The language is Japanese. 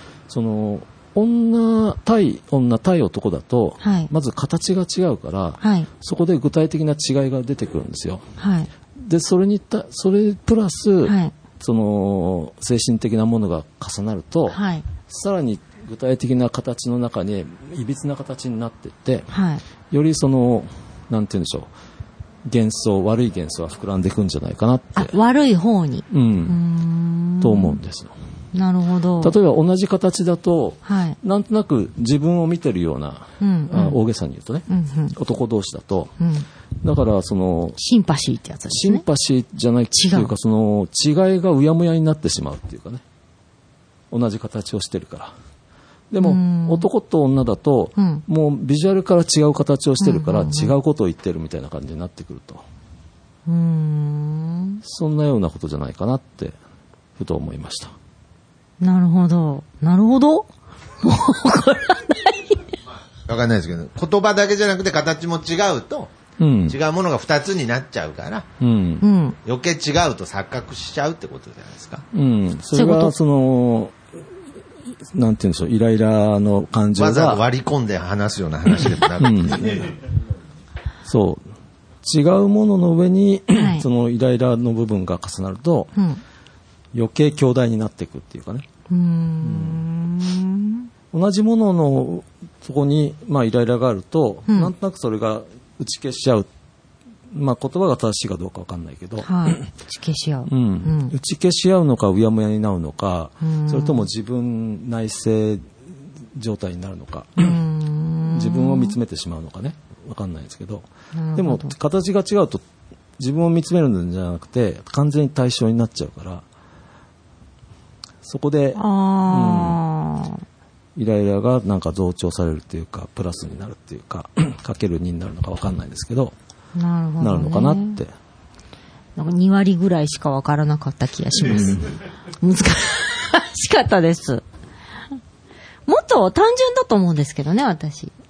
その女対女対男だと、はいまず形が違うから、はい。そこで具体的な違いが出てくるんですよ。はい。で、それにた、それプラス、はい。その精神的なものが重なると、はい。さらに具体的な形の中に、いびつな形になっていって、はい。よりその、なんて言うんでしょう、幻想、悪い幻想は膨らんでいくんじゃないかなっあて、、悪い方に。ううーん、ん。と思うんですよ。なるほど。例えば同じ形だと、はい。なんとなく自分を見てるような、うんうんあ大げさに言うとね、うん男同士だと、うん。うん。だからその、シンパシーってやつですシンね。パシーじゃないっていう違か、うその違いがうやむやになってしまうっていうかね、同じ形をしてるから。でうんも、男と女だと、うんもうビジュアルから違う形をしてるから、違うことを言ってるみたいな感じになってくると、うーん。そんなようなことじゃないかなって、ふと思いました。なるほど。なるほど。 わかんないですけど、言葉だけじゃなくて形も違うと、うん違うものが2つになっちゃうから、うんう。ん。余計違うと錯覚しちゃうってことじゃないですか。うん。そそういれうことが、その、なんて言うんでしょう、イライラの感情わざわざが、割り込んで話すような話でもなくてね。そう。違うものの上にはい、そのイライラの部分が重なると、うん。余計強大になっていくっていうかね。うーん。同じもののそこに、まあ、イライラがあると、うんなんとなくそれが打ち消し合う、まあ、言葉が正しいかどうかわかんないけど、はい。打ち消し合う。ううんん打ち消し合うのかうやむやになるのか、うんそれとも自分内省状態になるのか、うーん。自分を見つめてしまうのかねわかんないですけどなるほどでも形が違うと自分を見つめるんじゃなくて完全に対象になっちゃうからそこでああ。イライラがなんか増長されるっていうか、プラスになるっていうか、 かける2になるのかわかんないですけど、なるほど、ね。なるのかなって。なんか2割ぐらいしかわからなかった気がします。難しかったです。もっと単純だと思うんですけどね、私。い